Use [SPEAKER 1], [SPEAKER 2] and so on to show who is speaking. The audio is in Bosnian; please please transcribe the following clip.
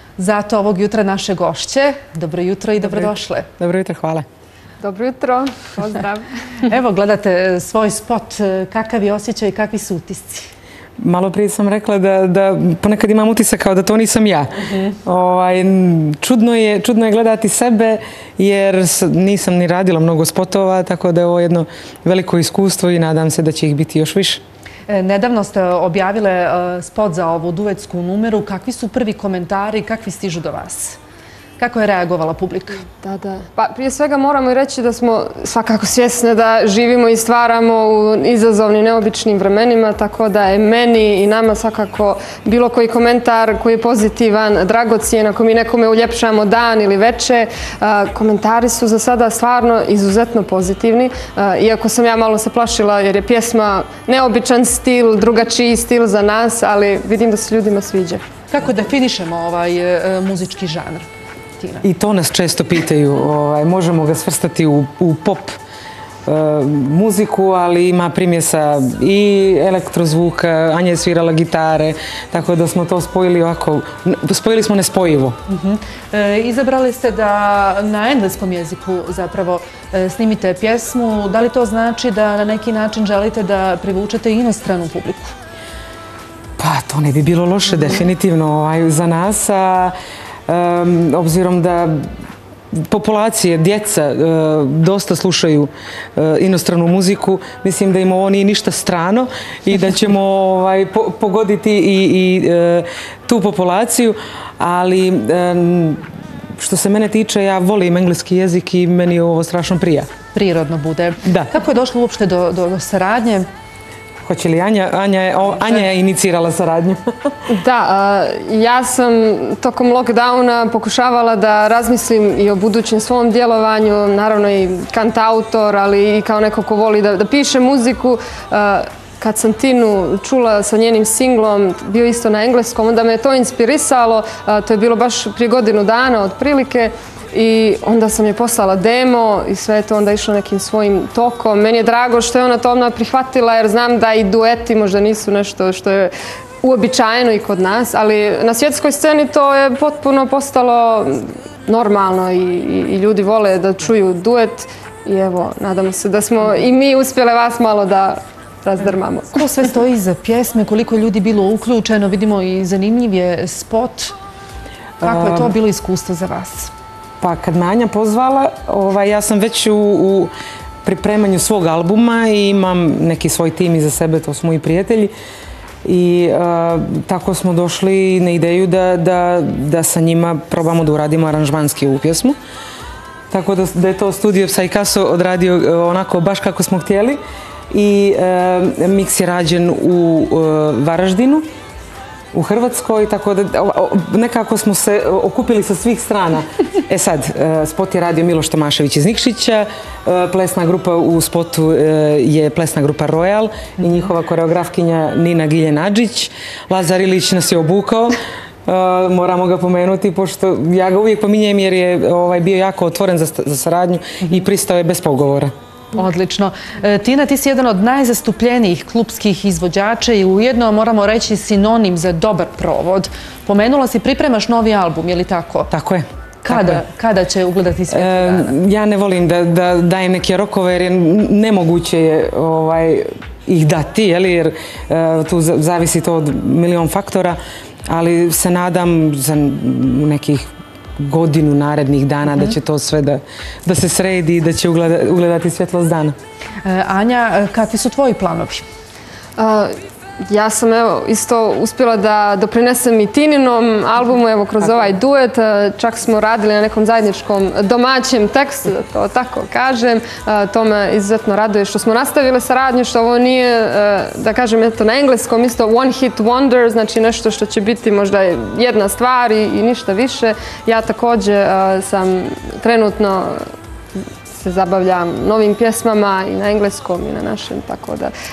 [SPEAKER 1] zato ovog jutra naše gošće. Dobro jutro i dobrodošle.
[SPEAKER 2] Dobro jutro, hvala.
[SPEAKER 3] Dobro jutro, pozdrav.
[SPEAKER 1] Evo, gledate svoj spot. Kakav je osjećaj i kakvi su utisci?
[SPEAKER 2] Malo prije sam rekla da, da ponekad imam utisak kao da to nisam ja. ovaj, čudno, je, čudno je gledati sebe jer nisam ni radila mnogo spotova, tako da je ovo jedno veliko iskustvo i nadam se da će ih biti još više.
[SPEAKER 1] E, nedavno ste objavile e, spot za ovu duetsku numeru. Kakvi su prvi komentari, kakvi stižu do vas? Kako je reagovala publika?
[SPEAKER 3] Da, da. Pa prije svega moramo reći da smo svakako svjesne da živimo i stvaramo u izazovnim, neobičnim vremenima, tako da je meni i nama svakako bilo koji komentar koji je pozitivan, dragocijen, ako mi nekome uljepšamo dan ili veče, komentari su za sada stvarno izuzetno pozitivni. Iako sam ja malo se plašila jer je pjesma neobičan stil, drugačiji stil za nas, ali vidim da se ljudima sviđa.
[SPEAKER 1] Kako definišemo ovaj e, muzički žanr?
[SPEAKER 2] I to nas često pitaju. Ovaj, možemo ga svrstati u, u pop e, muziku, ali ima primjesa i elektrozvuka, Anja je svirala gitare, tako da smo to spojili ovako, spojili smo nespojivo.
[SPEAKER 1] Uh izabrali ste da na engleskom jeziku zapravo e, snimite pjesmu. Da li to znači da na neki način želite da privučete inostranu publiku?
[SPEAKER 2] Pa, to ne bi bilo loše, definitivno ovaj, za nas. A, obzirom da populacije, djeca e, dosta slušaju e, inostranu muziku, mislim da im ovo nije ništa strano i da ćemo ovaj, pogoditi i e, tu populaciju, ali što se mene tiče, ja volim engleski jezik i meni ovo strašno prija.
[SPEAKER 1] Prirodno bude.
[SPEAKER 2] Da.
[SPEAKER 1] Kako je došlo uopšte do saradnje?
[SPEAKER 2] Hoće li Anja? Anja je, Anja je inicirala saradnju.
[SPEAKER 3] da, ja sam tokom lockdowna pokušavala da razmislim i o budućem svom djelovanju, naravno i kantautor, ali i kao neko ko voli da, da piše muziku. Kad sam Tinu čula sa njenim singlom, bio isto na engleskom, onda me je to inspirisalo. To je bilo baš prije godinu dana otprilike. I onda sam je poslala demo i sve je to onda išlo nekim svojim tokom. Meni je drago što je ona to odmah prihvatila jer znam da i dueti možda nisu nešto što je uobičajeno i kod nas, ali na svjetskoj sceni to je potpuno postalo normalno i, i, ljudi vole da čuju duet i evo, nadamo se da smo i mi uspjele vas malo da razdrmamo.
[SPEAKER 1] Ko sve stoji za pjesme, koliko ljudi bilo uključeno, vidimo i zanimljiv je spot. Kako je to bilo iskustvo za vas?
[SPEAKER 2] Pa kad me Anja pozvala, ovaj, ja sam već u, u pripremanju svog albuma i imam neki svoj tim iza sebe, to su moji prijatelji. I tako smo došli na ideju da, da, da sa njima probamo da uradimo aranžmanski u pjesmu. Tako da, da je to studio Psycaso odradio e, onako baš kako smo htjeli. I e, miks je rađen u e, Varaždinu u Hrvatskoj, tako da nekako smo se okupili sa svih strana. E sad, e, spot je radio Miloš Tomašević iz Nikšića, e, plesna grupa u spotu e, je plesna grupa Royal i njihova koreografkinja Nina Giljenadžić. Lazar Ilić nas je obukao, moramo ga pomenuti, pošto ja ga uvijek pominjem jer je ovaj, bio jako otvoren za, za saradnju i pristao je bez pogovora.
[SPEAKER 1] Odlično. E, Tina, ti si jedan od najzastupljenijih klubskih izvođača i ujedno moramo reći sinonim za dobar provod. Pomenula si, pripremaš novi album, je li tako?
[SPEAKER 2] Tako je.
[SPEAKER 1] Kada, kada će ugledati svijet e, dana?
[SPEAKER 2] Ja ne volim da, da dajem neke rokove jer je nemoguće je ovaj, ih dati, jeli, jer e, tu zavisi to od milion faktora, ali se nadam za nekih godinu narednih dana da će to sve da, da se sredi i da će ugledati svjetlost dana.
[SPEAKER 1] E, Anja, kakvi su tvoji planovi?
[SPEAKER 3] Ja sam evo isto uspjela da doprinesem i Tininom albumu evo kroz ovaj duet. E, čak smo radili na nekom zajedničkom domaćem tekstu, da to tako kažem. E, to me izuzetno raduje što smo nastavili saradnju, što ovo nije, e, da kažem, eto na engleskom isto one hit wonder, znači nešto što će biti možda jedna stvar i, i ništa više. Ja također sam trenutno se zabavljam novim pjesmama i na engleskom i na našem, tako da